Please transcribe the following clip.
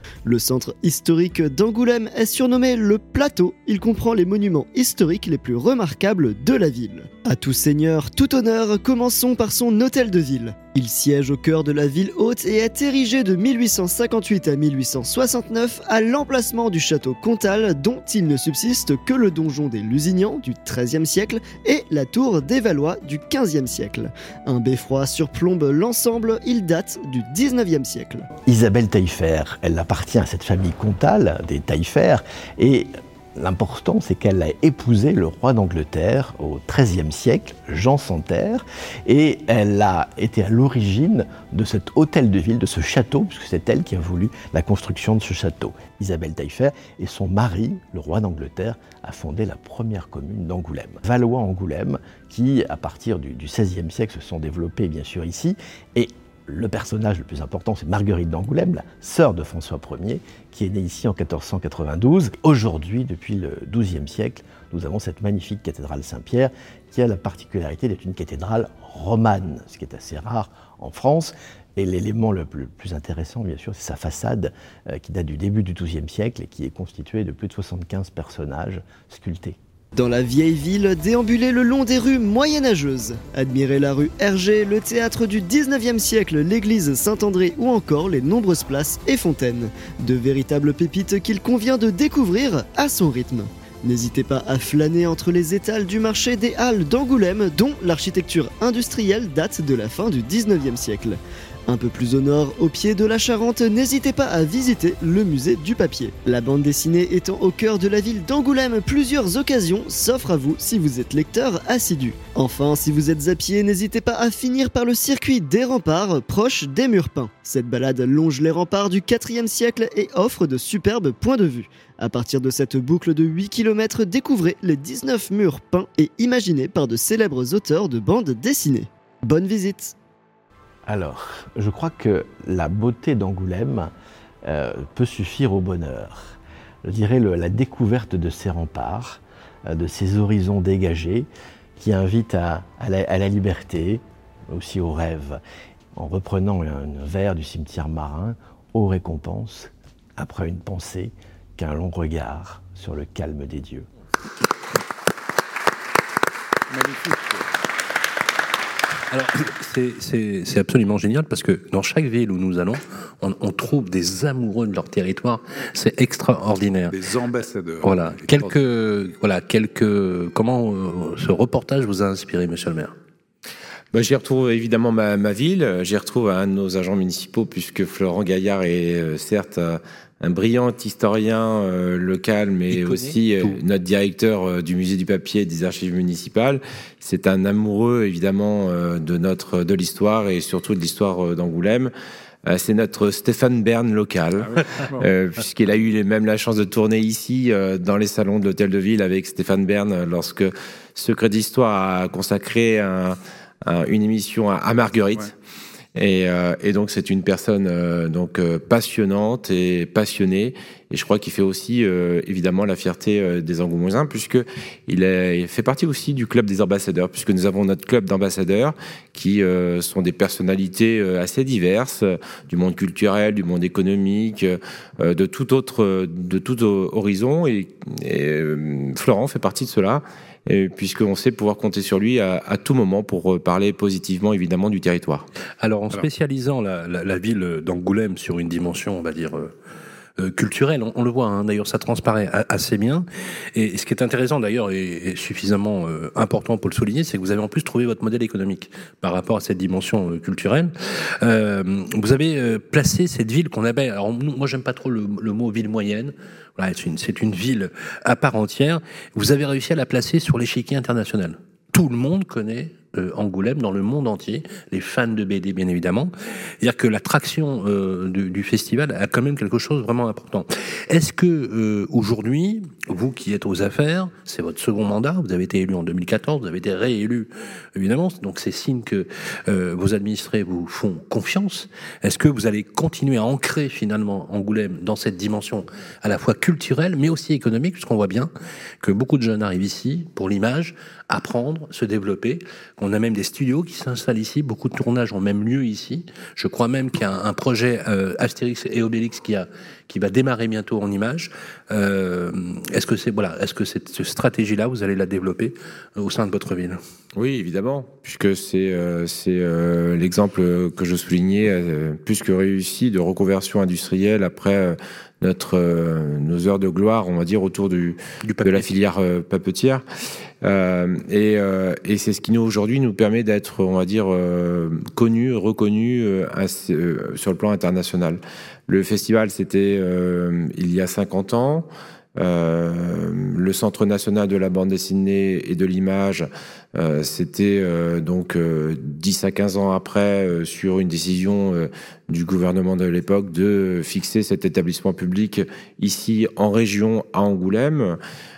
Le centre historique d'Angoulême est surnommé le Plateau. Il comprend les monuments historiques les plus remarquables de la ville. À tout seigneur, tout honneur, commençons par son hôtel de ville. Il siège au cœur de la ville haute et est érigé de 1858 à 1869 à l'emplacement du château Comtal dont il ne subsiste que le donjon des Lusignans du XIIIe siècle et la tour des Valois du XVe siècle. Un beffroi surplombe l'ensemble, il date du XIXe siècle. Isabelle Taillefer, elle appartient à cette famille Comtal des Taillefer et L'important, c'est qu'elle a épousé le roi d'Angleterre au XIIIe siècle, Jean Santerre, et elle a été à l'origine de cet hôtel de ville, de ce château, puisque c'est elle qui a voulu la construction de ce château. Isabelle Taillefer et son mari, le roi d'Angleterre, a fondé la première commune d'Angoulême. Valois-Angoulême, qui, à partir du XVIe siècle, se sont développés bien sûr ici, et le personnage le plus important, c'est Marguerite d'Angoulême, la sœur de François Ier, qui est née ici en 1492. Aujourd'hui, depuis le XIIe siècle, nous avons cette magnifique cathédrale Saint-Pierre qui a la particularité d'être une cathédrale romane, ce qui est assez rare en France. Et l'élément le plus, intéressant, bien sûr, c'est sa façade euh, qui date du début du XIIe siècle et qui est constituée de plus de 75 personnages sculptés. Dans la vieille ville, déambulez le long des rues moyenâgeuses. Admirez la rue Hergé, le théâtre du 19e siècle, l'église Saint-André ou encore les nombreuses places et fontaines. De véritables pépites qu'il convient de découvrir à son rythme. N'hésitez pas à flâner entre les étals du marché des Halles d'Angoulême, dont l'architecture industrielle date de la fin du 19e siècle. Un peu plus au nord, au pied de la Charente, n'hésitez pas à visiter le musée du papier. La bande dessinée étant au cœur de la ville d'Angoulême, plusieurs occasions s'offrent à vous si vous êtes lecteur assidu. Enfin, si vous êtes à pied, n'hésitez pas à finir par le circuit des remparts, proche des murs peints. Cette balade longe les remparts du 4e siècle et offre de superbes points de vue. À partir de cette boucle de 8 km, découvrez les 19 murs peints et imaginés par de célèbres auteurs de bandes dessinées. Bonne visite alors, je crois que la beauté d'Angoulême euh, peut suffire au bonheur. Je dirais la découverte de ces remparts, euh, de ces horizons dégagés qui invitent à, la, liberté, aussi au rêve. En reprenant un, verre du cimetière marin, aux récompenses, après une pensée, qu'un long regard sur le calme des dieux. Alors, c'est absolument génial parce que dans chaque ville où nous allons, on, on trouve des amoureux de leur territoire. C'est extraordinaire. Des ambassadeurs. Voilà. Quelques, voilà, quelques. Comment euh, ce reportage vous a inspiré, Monsieur le Maire? Bah, J'y retrouve évidemment ma, ma ville, j'y retrouve un de nos agents municipaux, puisque Florent Gaillard est euh, certes un brillant historien euh, local, mais aussi euh, notre directeur euh, du musée du papier et des archives municipales. C'est un amoureux évidemment de notre de l'histoire et surtout de l'histoire d'Angoulême. C'est notre Stéphane Bern local, ah puisqu'il a eu même la chance de tourner ici dans les salons de l'hôtel de ville avec Stéphane Bern lorsque Secret d'Histoire a consacré un, une émission à, Marguerite. Et, euh, et, donc c'est une personne euh, donc euh, passionnante et passionnée. Et je crois qu'il fait aussi évidemment la fierté des Angoumoisins, puisque il, est, fait partie aussi du club des ambassadeurs, puisque nous avons notre club d'ambassadeurs qui sont des personnalités assez diverses du monde culturel, du monde économique, de tout autre, de tout horizon. Et, et Florent fait partie de cela puisqu'on sait pouvoir compter sur lui à, tout moment pour euh, parler positivement évidemment du territoire. Alors en spécialisant la, ville d'Angoulême sur une dimension, on va dire, euh, euh, culturelle, on, le voit, hein, d'ailleurs ça transparaît assez bien. Et, ce qui est intéressant d'ailleurs et, suffisamment important pour le souligner, c'est que vous avez en plus trouvé votre modèle économique par rapport à cette dimension culturelle. vous avez placé cette ville qu'on appelle, alors moi j'aime pas trop le, le mot ville moyenne, c'est une, ville à part entière. Vous avez réussi à la placer sur l'échiquier international. Tout le monde connaît euh, Angoulême dans le monde entier, les fans de BD bien évidemment. C'est-à-dire que l'attraction euh, du, du, festival a quand même quelque chose de vraiment important. Est-ce que euh, aujourd'hui, vous qui êtes aux affaires, c'est votre second mandat, vous avez été élu en 2014, vous avez été réélu évidemment, donc c'est signe que euh, vos administrés vous font confiance. Est-ce que vous allez continuer à ancrer finalement Angoulême dans cette dimension à la fois culturelle mais aussi économique, puisqu'on voit bien que beaucoup de jeunes arrivent ici pour l'image, apprendre, se développer. On a même des studios qui s'installent ici, beaucoup de tournages ont même lieu ici. Je crois même qu'il y a un, projet euh, Astérix et Obélix qui a qui va démarrer bientôt en images. Euh, est-ce que c'est voilà, est-ce que cette, stratégie-là, vous allez la développer euh, au sein de votre ville? Oui, évidemment, puisque c'est euh, c'est l'exemple que je soulignais plus que réussi de reconversion industrielle après notre nos heures de gloire, on va dire autour du, du de la filière papetière. Euh, et, euh, et c'est ce qui nous aujourd'hui nous permet d'être, on va dire, euh, connu, reconnu sur le plan international. Le festival, c'était il y a 50 ans. Le Centre national de la bande dessinée et de l'image, c'était donc 10 à 15 ans après, sur une décision du gouvernement de l'époque, de fixer cet établissement public ici en région à Angoulême.